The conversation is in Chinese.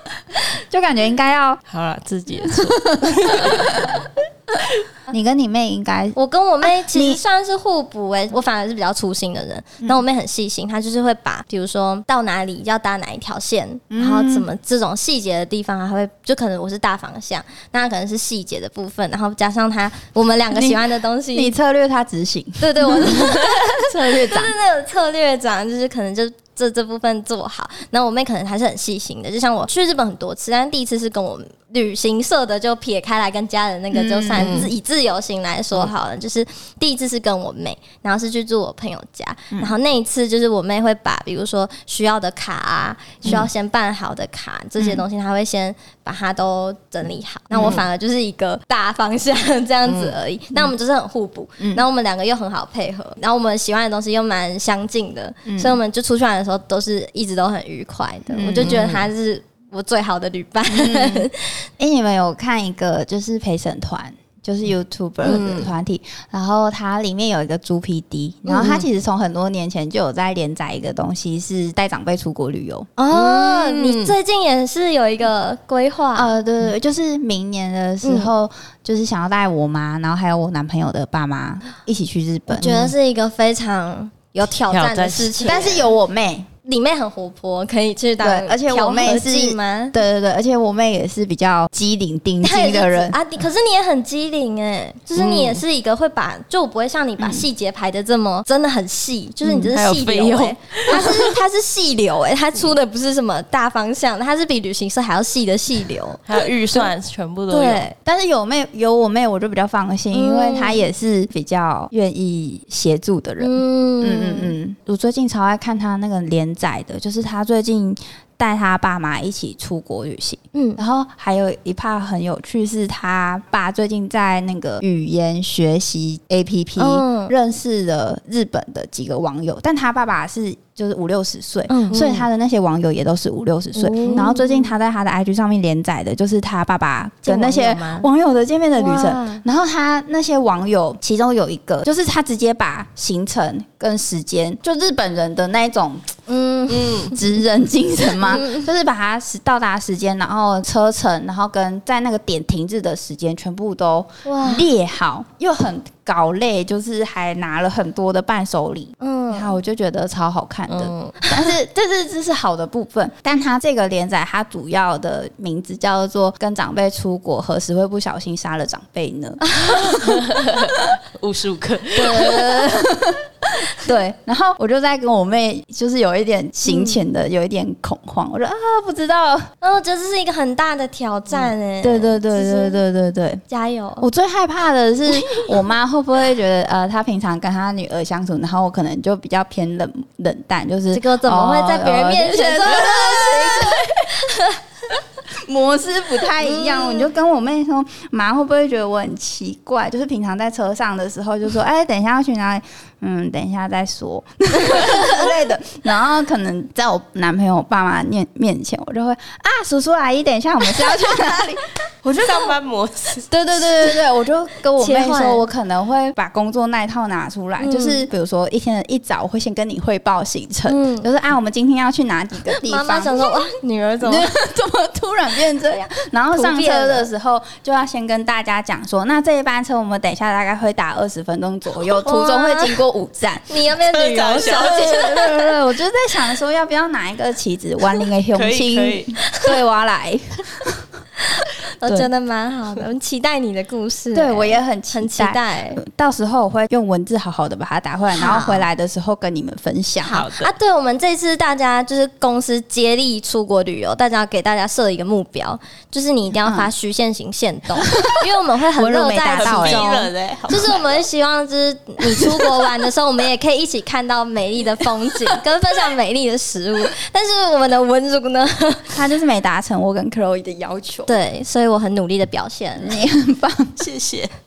就感觉应该要好了，自己的错。你跟你妹应该我跟我妹其啊你嗯实算是互补诶、我反而是比较粗心的人，然后我妹很细心，她就是会把，比如说到哪里要搭哪一条线，嗯然后怎么这种细节的地方，还会就可能我是大方向，那她可能是细节的部分，然后加上她我们两个喜欢的东西，你策略他执 行，对对，我是策略 长就是那种策略长，就是可能就。这这部分做好，然后我妹可能还是很细心的。就像我去日本很多次，但是第一次是跟我旅行社的就撇开来跟家人那个，就算嗯自以自由行来说好了，就是第一次是跟我妹，然后是去住我朋友家，然后那一次就是我妹会把比如说需要的卡啊，需要先办好的卡、这些东西，她会先把它都整理好。那我反而就是一个大方向 这样子而已。那我们就是很互补，然后我们两个又很好配合，然后我们喜欢的东西又蛮相近的，所以我们就出去玩的时候都是一直都很愉快的。我就觉得她是我最好的旅伴。嗯 哎、你们有看一个就是陪审团，就是嗯 YouTuber 的团体，然后它里面有一个猪 PD，然嗯后他其实从很多年前就有在连载一个东西，是带长辈出国旅游。哦，嗯你最近也是有一个规划，呃，对对对，就是明年的时候，嗯就是想要带我妈，然后还有我男朋友的爸妈一起去日我本，觉得是一个非常有嗯挑战挑的战事情。但是有我妹，里面很活泼，可以去当对而且我妹调和是剂吗？对对对，而且我妹也是比较机灵顶她也级是的 人，啊，你可是你也很机灵哎，就是你也是一个会把，就我不会像你把细节排的这么真的很细，就是你这还有是细费流用哎，它是它是细流哎，它出的不是什么大方向，它是比旅行社还要细的细流，还有预算，全部都有。对，但是有妹有我妹，我就比较放心，因为她也是比较愿意协助的人。嗯嗯嗯嗯，我最近超爱看她那个连载的，就是她最近带他爸妈一起出国旅行。嗯，然后还有一 part 很有趣，是他爸最近在那个语言学习 APP、嗯认识了日本的几个网友，但他爸爸是就是五六十岁，嗯所以他的那些网友也都是五六十岁。哦然后最近他在他的 IG 上面连载的就是他爸爸跟那些见网友吗网友的见面的旅哇程。然后他那些网友其中有一个，就是他直接把行程跟时间，就日本人的那一种嗯，嗯， 职人精神吗？就是把它时到达时间，然后车程，然后跟在那个点停滞的时间全部都哇，列好，又很搞累，就是还拿了很多的伴手礼。然嗯，后我就觉得超好看的，嗯但 是这是这是好的部分，但它这个连载它主要的名字叫做《跟长辈出国何时会不小心杀了长辈 呢》。五十五克，对，然后我就在跟我妹，就是有一点行前的，有一点恐慌，我说啊不知道，哦，这是一个很大的挑战哎，对对对其对实对对对。加油，我最害怕的 是，我妈会不会觉得，呃，她平常跟她女儿相处，然后我可能就比较偏冷冷淡，就是这个怎么会在别人面前哦呃模式不太一样？我就跟我妹说，妈会不会觉得我很奇怪？就是平常在车上的时候，就说，哎，等一下要去哪里？嗯，等一下再 说之类的。然后可能在我男朋友爸妈面面前，我就会啊，叔叔阿姨，等一下我们是要去哪里？我就上班模式，对对对对对，我就跟我妹切换说，我可能会把工作那一套拿出来，嗯就是比如说一天的一早，我会先跟你汇报行程，嗯就是啊，我们今天要去哪几个地妈方。妈想 说，哇，女儿怎么对？怎么突然变这 样？然后上车的时候就要先跟大家讲说，那这一班车我们等一下大概会打二十分钟左右，途中会经过五站。你要变女儿小对姐？对对对，我就在想说，要不要拿一个旗子，万宁的雄可以可心以，对我来。我觉得蛮好哦的，我们期待你的故事。欸对我也很很期待。到时候我会用文字好好的把它打回来，好然后回来的时候跟你们分享。好啊的，，对，我们这次大家就是公司接力出国旅游，大家给大家设一个目标，就是你一定要发虚线型限动，因为我们会很乐在温柔很没逼其达中。 人哎，好就是我们会希望，就是你出国玩的时候，我们也可以一起看到美丽的风景，跟分享美丽的食物。但是我们的文如呢？他就是没达成我跟 Chloe 的要 求，对，所以我很努力的表现。你很棒。谢谢，